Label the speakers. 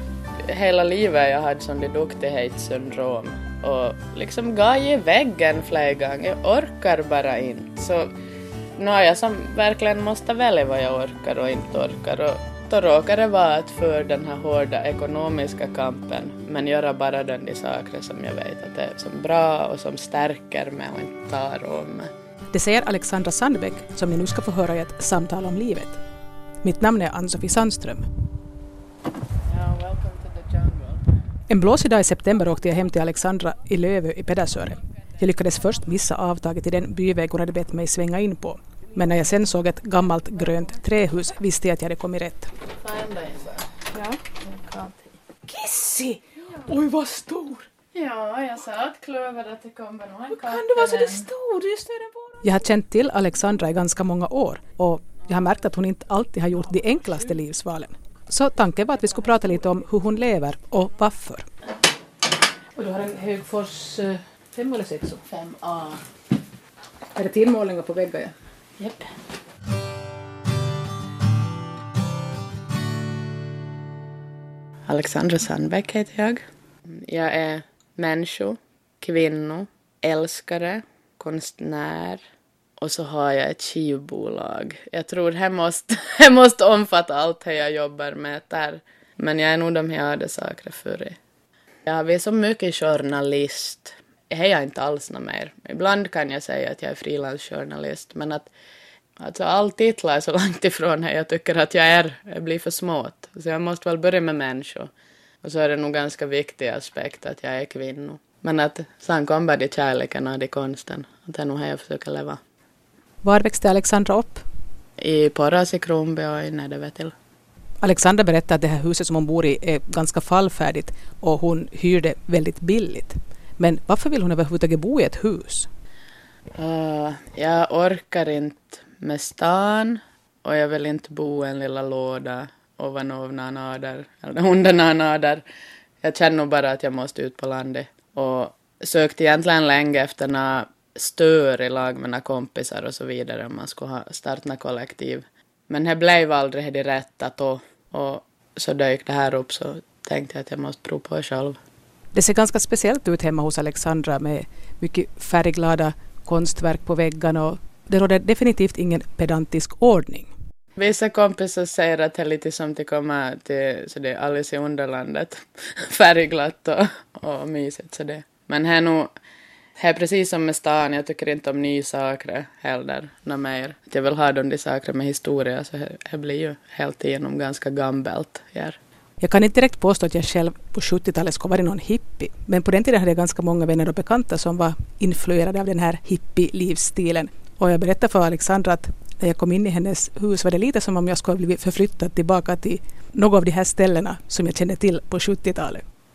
Speaker 1: hela livet jag hade sån duktighetssyndrom och liksom gav i väggen flera gånger. Jag orkar bara inte. Så nu har jag som verkligen måste välja vad jag orkar och inte orkar. Och då råkar det vara att för den här hårda ekonomiska kampen men göra bara den de saker som jag vet att är som bra och som stärker mig och inte tar om mig.
Speaker 2: Det säger Alexandra Sandbeck som ni nu ska få höra i ett samtal om livet. Mitt namn är Ann-Sofie Sandström. En blåsig dag i september åkte jag hem till Alexandra i Lövö i Pedersöre. Jag lyckades först missa avtaget i den byväg hon hade bett mig svänga in på. Men när jag sen såg ett gammalt grönt trähus visste jag att jag hade kommit rätt.
Speaker 1: Ja.
Speaker 2: Kissi! Oj, vad stor!
Speaker 1: Ja, jag sa att det kommer nog en
Speaker 2: katt. Kan du vara så stor? Just det, Jag har känt till Alexandra i ganska många år och jag har märkt att hon inte alltid har gjort de enklaste livsvalen. Så tanken var att vi skulle prata lite om hur hon lever och varför. Och du har en Högfors 5 eller 6?
Speaker 1: 5A.
Speaker 2: Är det tillmålningar på väggar? Ja?
Speaker 1: Japp. Alexandra Sandbäck heter jag. Jag är människa, kvinna, älskare, konstnär och så har jag ett skivbolag. Jag tror det måste, det måste omfatta allt det jag jobbar med där. Men jag är nog de här hade saker för Jag är så mycket journalist. Det är jag inte alls något mer. Ibland kan jag säga att jag är frilansjournalist, men att Alltså all titlar är så långt ifrån det jag tycker att jag är. Jag blir för smått. Så jag måste väl börja med människor. Och så är det nog ganska viktig aspekt att jag är kvinna. Men att sen kommer de kärleken och de konsten. Det är nog här jag försöker leva.
Speaker 2: Var växte Alexandra upp?
Speaker 1: I Porras i Kronby och i Nedevetil.
Speaker 2: Alexandra berättade att det här huset som hon bor i är ganska fallfärdigt och hon hyr det väldigt billigt. Men varför vill hon överhuvudtaget bo i ett hus?
Speaker 1: Uh, jag orkar inte med stan och jag vill inte bo i en lilla låda ovanför någon ader eller under någon ader. Jag känner nog bara att jag måste ut på landet och sökte egentligen länge efter några stör i lag med några kompisar och så vidare om man skulle ha starta något kollektiv. Men det blev aldrig det rätta då och så dök det här upp så tänkte jag att jag måste prova på det själv.
Speaker 2: Det ser ganska speciellt ut hemma hos Alexandra med mycket färgglada konstverk på väggarna och det råder definitivt ingen pedantisk ordning.
Speaker 1: Vissa kompisar säger att det är lite som att komma till så det är Alice i Underlandet. Färgglatt och, och mysigt. Så det. Men här nu, här precis som med stan, jag tycker inte om nya saker heller. Något mer. Jag vill ha de där saker med historia, så det blir ju helt igenom ganska gammalt här.
Speaker 2: Jag kan inte direkt påstå att jag själv på 70-talet skulle varit någon hippie, men på den tiden hade jag ganska många vänner och bekanta som var influerade av den här hippie-livsstilen. Och jag berättade för Alexandra att när jag kom in i hennes hus var det lite som om jag skulle ha blivit förflyttad tillbaka till något av de här ställena som jag kände till på 70-talet.